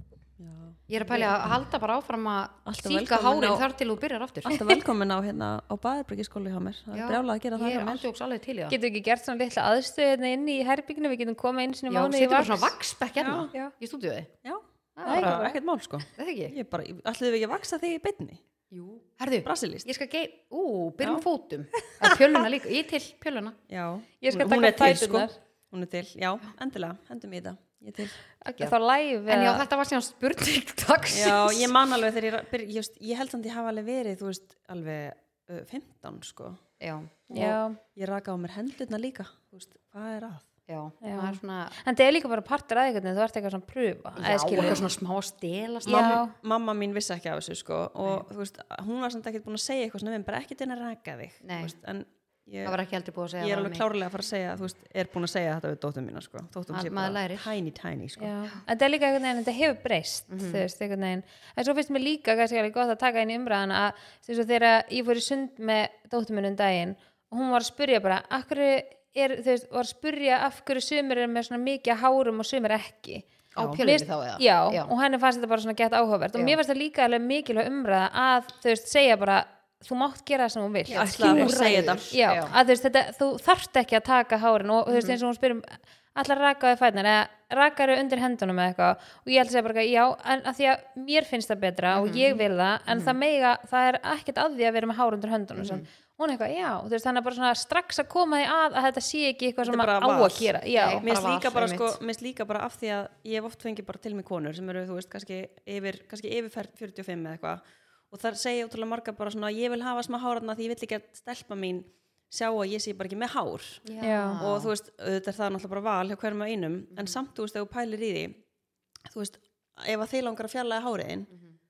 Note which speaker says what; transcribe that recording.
Speaker 1: Já.
Speaker 2: Ég er að pæli að halda bara áfram að
Speaker 1: Alltaf
Speaker 2: síka
Speaker 1: velkomin
Speaker 2: hárin
Speaker 1: á-
Speaker 2: þar til þú byrjar aftur.
Speaker 1: alltaf velkomin á hérna á baðarbyrgisskóli hjá mér, það
Speaker 2: Já.
Speaker 1: er brjálað að gera það
Speaker 2: Ég
Speaker 1: hjá
Speaker 2: er
Speaker 1: mér
Speaker 2: andjóks alveg til í það.
Speaker 3: Getur ekki gert svona litla aðstöð hérna inni í herbygginu, við getum komað einu sinni
Speaker 2: Já,
Speaker 3: í mánuði í
Speaker 2: setur bara
Speaker 3: vaks
Speaker 2: svona vaksbekk
Speaker 3: Já.
Speaker 2: hérna í stúdíuði.
Speaker 1: já,
Speaker 2: Það
Speaker 1: það
Speaker 2: er
Speaker 1: er
Speaker 2: bara-
Speaker 1: bara ekkert mál sko
Speaker 2: Það ekki?
Speaker 1: ég er bara, ætlum við ekki að vaksa þig í beinni
Speaker 2: Jú. Herðu,
Speaker 1: brasilist
Speaker 2: ég skal gei... Ú, byrjum á fótum. Að Pjöluna líka. Ég er til pjöluna.
Speaker 1: já,
Speaker 3: Ég skal
Speaker 1: hún-
Speaker 3: taka
Speaker 1: hún er til,
Speaker 3: fæturnar.
Speaker 1: sko hún er til, já, endilega, hendum í það ég er til
Speaker 3: Þá læfi
Speaker 2: En já, þetta var síðan spurning dagsins.
Speaker 1: já, ég man alveg þegar ég, ra- byrj- ég, veist, ég held samt ég hafa alveg verið, þú veist, alveg uh, 15 sko
Speaker 2: Já,
Speaker 3: Já,
Speaker 1: ég raka á mér hendurna líka, þú veist, hvað er að
Speaker 2: já. Það er svona...
Speaker 3: en það er líka bara partur að einhvern veginn, þú ert eitthvað svona að pröfa
Speaker 2: Já,
Speaker 3: eða skilur.
Speaker 2: eitthvað svona smá að stelast.
Speaker 3: Já,
Speaker 1: mamma mín vissi ekki af þessu sko og þú veist, hún var samt ekkert búin að segja eitthvað svona, við bara ekkert inn að raka þig þú
Speaker 2: Nei.
Speaker 1: veist, en ég,
Speaker 2: Það var ekki heldur búið að
Speaker 1: ég er
Speaker 2: segja það
Speaker 1: alveg
Speaker 2: við mig.
Speaker 1: klárlega að fara að segja þú veist, er búin að segja þetta við dóttum mína sko. dóttum
Speaker 2: Ma-
Speaker 1: sé
Speaker 2: maður
Speaker 1: bara
Speaker 2: lærir.
Speaker 1: tiny tiny sko.
Speaker 3: Já, en þetta er líka einhvern veginn, þetta hefur breyst
Speaker 2: Mhm.
Speaker 3: þú veist, einhvern veginn, en svo finnst mér líka kannski alveg gott að taka inn í umræðan að þú veist, og þegar ég fór í sund með dóttur minn um daginn og hún var að spurja bara af hverju er, þú veist, var að spurja af hverju sumir er með svona mikið af hárum og sumir ekki
Speaker 2: Á
Speaker 1: Já.
Speaker 2: pjölunni þá eða?
Speaker 3: já, og henni fannst þetta bara svona gett áhugavert
Speaker 2: Já.
Speaker 3: og mér fannst það líka alveg mikilvæg umræða að þú veist, segja bara, þú mátt gera það sem hún vilt
Speaker 1: Ég ætlaði að segja þetta.
Speaker 3: já, að þú veist þetta, þú þarft ekki að taka hárin og þú veist eins og hún um, spyrum allar rakaðu fætnar eða rakaðu undir hendunum eða eitthvað og ég held að segja bara eitthvað, já, en að því að mér finnst það betra og ég vil það, en það mega það er ekkert að því að vera með hár undir höndunum mm hún er eitthvað, já, þú veist þannig að bara svona strax að koma því að að þetta sé ekki eitthvað sem
Speaker 1: Þetta er
Speaker 3: maður á
Speaker 1: bara val.
Speaker 3: að gera já,
Speaker 2: Nei,
Speaker 1: Mér finnst
Speaker 2: bara
Speaker 1: líka,
Speaker 2: val,
Speaker 1: bara,
Speaker 2: einmitt.
Speaker 1: sko, mér finnst líka bara af því að ég hef oft fengið bara til mig konur sem eru, þú veist, kannski yfir, kannski yfir fer- 45 eða eitthvað og þar segja ótrúlega marga bara svona ég vil hafa smá háratna því ég vill ekki að stelpa mín sjá að ég sé bara ekki með hár
Speaker 3: Já.
Speaker 1: og þú veist, þetta er það náttúrulega bara val hjá hverjum að einum, en samt þú veist, þegar þú pælir í því þú veist, ef að þið langar að fjarlæga háriðin